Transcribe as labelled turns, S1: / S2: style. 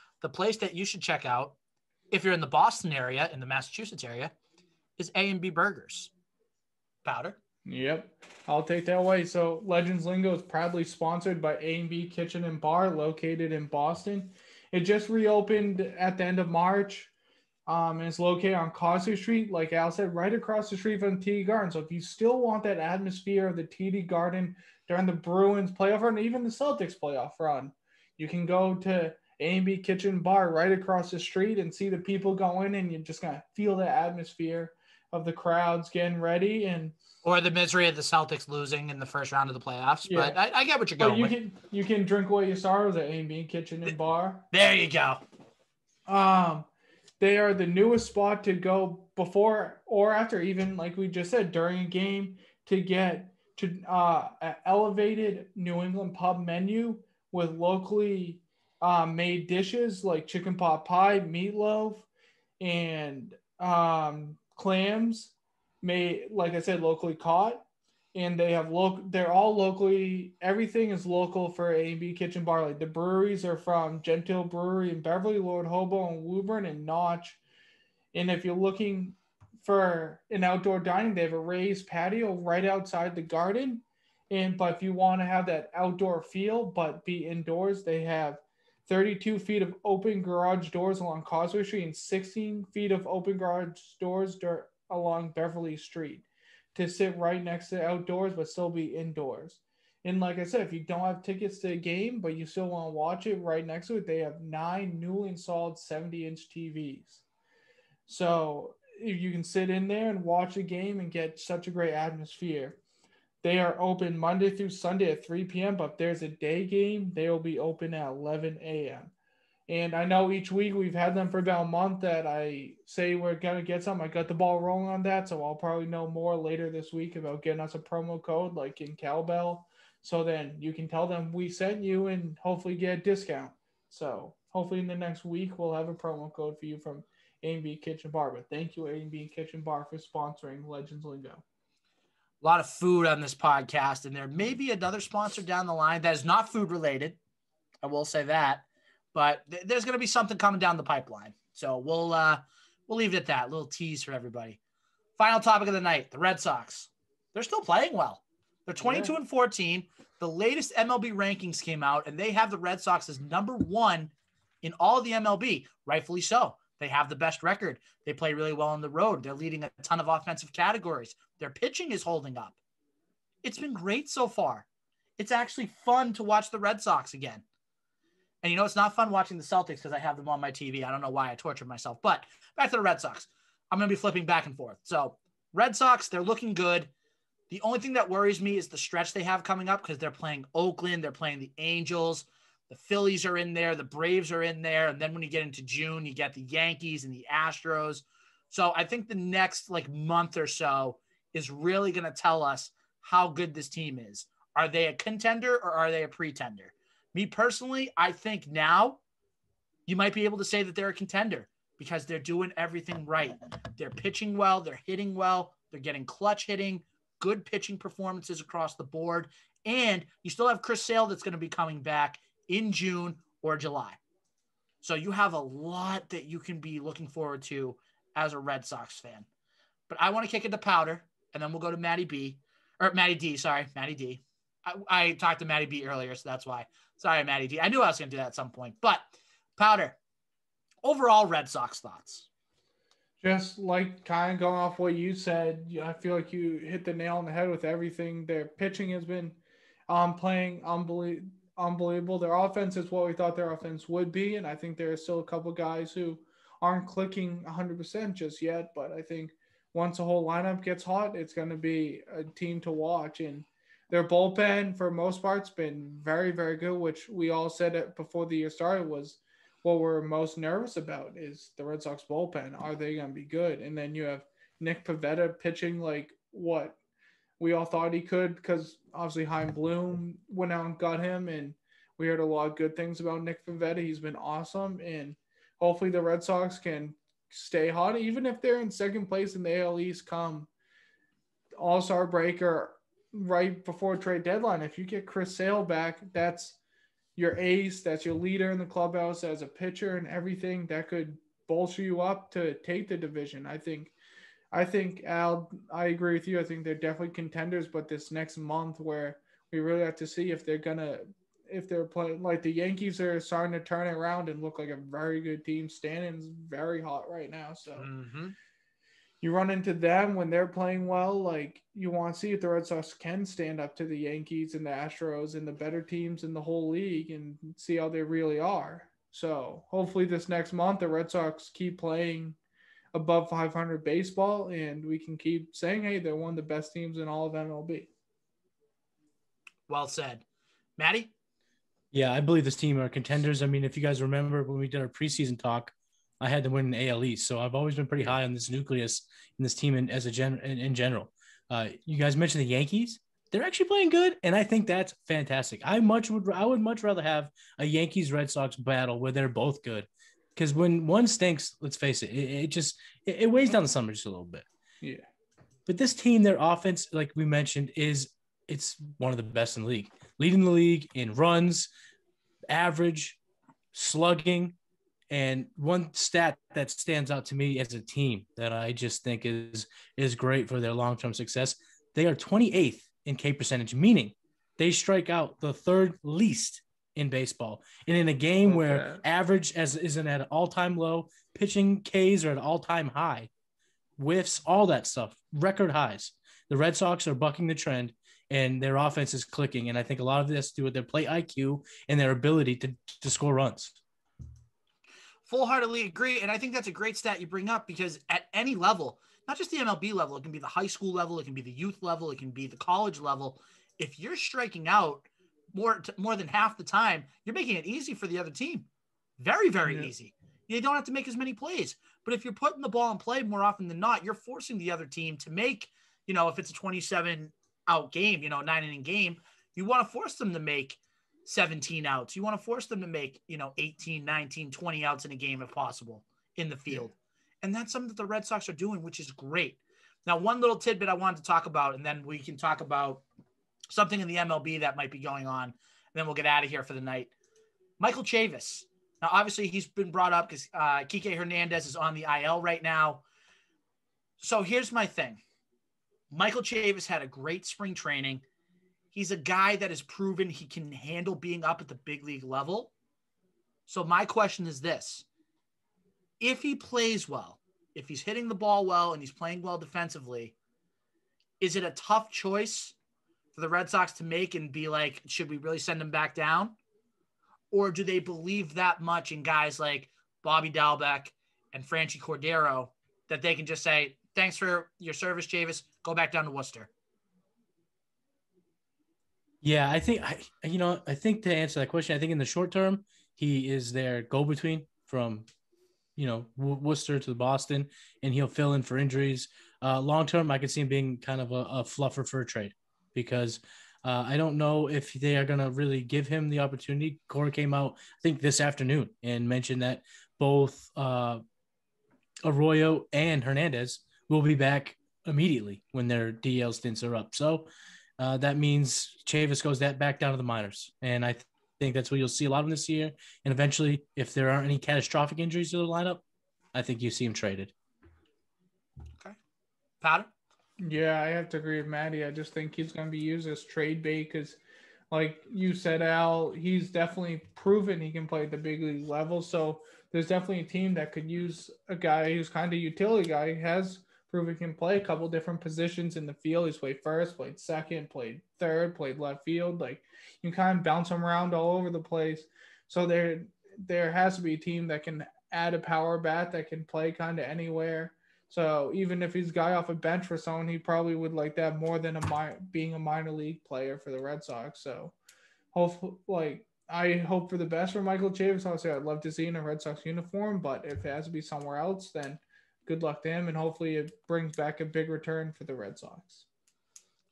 S1: the place that you should check out, if you're in the Boston area, in the Massachusetts area, is A and B Burgers. Powder.
S2: Yep, I'll take that away. So Legends Lingo is proudly sponsored by A and B Kitchen and Bar, located in Boston. It just reopened at the end of March. Um, and it's located on Causeway Street, like Al said, right across the street from TD Garden. So if you still want that atmosphere of the TD Garden during the Bruins playoff run, even the Celtics playoff run, you can go to A and B Kitchen Bar right across the street and see the people going, and you're just gonna feel the atmosphere of the crowds getting ready and
S1: Or the misery of the Celtics losing in the first round of the playoffs.
S2: Yeah.
S1: But I, I get what you're
S2: But
S1: going
S2: you
S1: with.
S2: can you can drink away your sorrows at A&B Kitchen and Bar.
S1: There you go.
S2: Um, they are the newest spot to go before or after, even like we just said during a game to get to uh, an elevated New England pub menu with locally uh, made dishes like chicken pot pie, meatloaf, and um, clams made like I said locally caught. And they have local. They're all locally. Everything is local for A and B Kitchen Bar. Like the breweries are from Gentile Brewery in Beverly, Lord Hobo, and Woburn, and Notch. And if you're looking for an outdoor dining, they have a raised patio right outside the garden. And but if you want to have that outdoor feel but be indoors, they have 32 feet of open garage doors along Causeway Street and 16 feet of open garage doors along Beverly Street to sit right next to outdoors but still be indoors. And like I said, if you don't have tickets to a game but you still want to watch it right next to it, they have nine newly installed 70 inch TVs. So if you can sit in there and watch a game and get such a great atmosphere. They are open Monday through Sunday at 3 p.m., but if there's a day game, they will be open at 11 a.m. And I know each week we've had them for about a month that I say we're going to get some. I got the ball rolling on that, so I'll probably know more later this week about getting us a promo code like in Cowbell. So then you can tell them we sent you and hopefully get a discount. So hopefully in the next week we'll have a promo code for you from A&B Kitchen Bar. But thank you A&B Kitchen Bar for sponsoring Legends Lingo.
S1: A lot of food on this podcast, and there may be another sponsor down the line that is not food related. I will say that, but th- there's going to be something coming down the pipeline. So we'll uh, we'll leave it at that. little tease for everybody. Final topic of the night: the Red Sox. They're still playing well. They're 22 and 14. The latest MLB rankings came out, and they have the Red Sox as number one in all the MLB. Rightfully so. They have the best record. They play really well on the road. They're leading a ton of offensive categories. Their pitching is holding up. It's been great so far. It's actually fun to watch the Red Sox again. And you know, it's not fun watching the Celtics because I have them on my TV. I don't know why I torture myself. But back to the Red Sox. I'm going to be flipping back and forth. So, Red Sox, they're looking good. The only thing that worries me is the stretch they have coming up because they're playing Oakland, they're playing the Angels, the Phillies are in there, the Braves are in there, and then when you get into June, you get the Yankees and the Astros. So I think the next like month or so is really going to tell us how good this team is. Are they a contender or are they a pretender? Me personally, I think now you might be able to say that they're a contender because they're doing everything right. They're pitching well, they're hitting well, they're getting clutch hitting, good pitching performances across the board. And you still have Chris Sale that's going to be coming back in June or July. So you have a lot that you can be looking forward to as a Red Sox fan. But I want to kick it to Powder, and then we'll go to Maddie B or Matty D. Sorry, Matty D. I, I talked to Maddie B earlier, so that's why. Sorry, D. I knew I was going to do that at some point. But Powder, overall Red Sox thoughts.
S2: Just like kind of going off what you said, I feel like you hit the nail on the head with everything. Their pitching has been um, playing unbelievable unbelievable. Their offense is what we thought their offense would be, and I think there are still a couple guys who aren't clicking 100% just yet. But I think once the whole lineup gets hot, it's going to be a team to watch. And their bullpen, for most parts, been very, very good. Which we all said it before the year started was what we're most nervous about is the Red Sox bullpen. Are they going to be good? And then you have Nick Pivetta pitching like what we all thought he could because obviously Chaim Bloom went out and got him, and we heard a lot of good things about Nick Pivetta. He's been awesome, and hopefully the Red Sox can stay hot, even if they're in second place in the AL East come All Star break or right before trade deadline. If you get Chris Sale back, that's your ace, that's your leader in the clubhouse as a pitcher and everything that could bolster you up to take the division. I think I think Al, I agree with you. I think they're definitely contenders, but this next month where we really have to see if they're gonna if they're playing like the Yankees are starting to turn around and look like a very good team. Stanton's very hot right now, so
S1: Mm-hmm.
S2: You run into them when they're playing well. Like you want to see if the Red Sox can stand up to the Yankees and the Astros and the better teams in the whole league and see how they really are. So hopefully this next month the Red Sox keep playing above 500 baseball, and we can keep saying, hey, they're one of the best teams in all of MLB.
S1: Well said. Matty?
S3: Yeah, I believe this team are contenders. I mean, if you guys remember when we did our preseason talk, I had them win an AL East. So I've always been pretty high on this nucleus in this team in, as a gen in, in general. Uh, you guys mentioned the Yankees. They're actually playing good, and I think that's fantastic. I much would I would much rather have a Yankees Red Sox battle where they're both good, because when one stinks, let's face it, it, it just it, it weighs down the summer just a little bit.
S2: Yeah.
S3: But this team, their offense, like we mentioned, is it's one of the best in the league, leading the league in runs, average, slugging, and one stat that stands out to me as a team that I just think is is great for their long term success. They are 28th in K percentage, meaning they strike out the third least in baseball. And in a game where average as isn't at an all time low, pitching Ks are at all time high, whiffs, all that stuff, record highs. The Red Sox are bucking the trend and their offense is clicking. And I think a lot of this has to do with their play IQ and their ability to, to score runs.
S1: Full heartedly agree. And I think that's a great stat you bring up because at any level, not just the MLB level, it can be the high school level, it can be the youth level, it can be the college level. If you're striking out more more than half the time, you're making it easy for the other team. Very, very
S2: Yeah.
S1: easy. You don't have to make as many plays. But if you're putting the ball in play more often than not, you're forcing the other team to make, you know, if it's a 27 out game, you know, nine inning game, you want to force them to make 17 outs. You want to force them to make, you know, 18, 19, 20 outs in a game if possible in the field. And that's something that the Red Sox are doing, which is great. Now, one little tidbit I wanted to talk about, and then we can talk about something in the MLB that might be going on. And then we'll get out of here for the night. Michael Chavis. Now, obviously, he's been brought up because uh, Kike Hernandez is on the IL right now. So here's my thing Michael Chavis had a great spring training. He's a guy that has proven he can handle being up at the big league level. So my question is this: If he plays well, if he's hitting the ball well and he's playing well defensively, is it a tough choice for the Red Sox to make and be like, should we really send him back down? Or do they believe that much in guys like Bobby Dalbec and Franchy Cordero that they can just say, thanks for your service, Chavis, go back down to Worcester?
S3: Yeah, I think I you know I think to answer that question, I think in the short term he is their go between from you know Worcester to Boston, and he'll fill in for injuries. Uh, long term, I could see him being kind of a, a fluffer for a trade because uh, I don't know if they are going to really give him the opportunity. Cora came out, I think, this afternoon and mentioned that both uh, Arroyo and Hernandez will be back immediately when their DL stints are up. So uh, that means Chavis goes that back down to the minors, and I th- think that's what you'll see a lot of this year. And eventually, if there aren't any catastrophic injuries to the lineup, I think you see him traded.
S1: Okay, Pat.
S2: Yeah, I have to agree with Matty. I just think he's going to be used as trade bait because, like you said, Al, he's definitely proven he can play at the big league level. So there's definitely a team that could use a guy who's kind of utility guy. He has proven he can play a couple different positions in the field. He's played first, played second, played third, played left field. Like you kind of bounce him around all over the place. So there, there has to be a team that can add a power bat that can play kind of anywhere so even if he's guy off a bench for someone, he probably would like that more than a being a minor league player for the Red Sox. So hopefully, like I hope for the best for Michael Chavis. Obviously, I'd love to see in a Red Sox uniform, but if it has to be somewhere else, then good luck to him, and hopefully it brings back a big return for the Red Sox.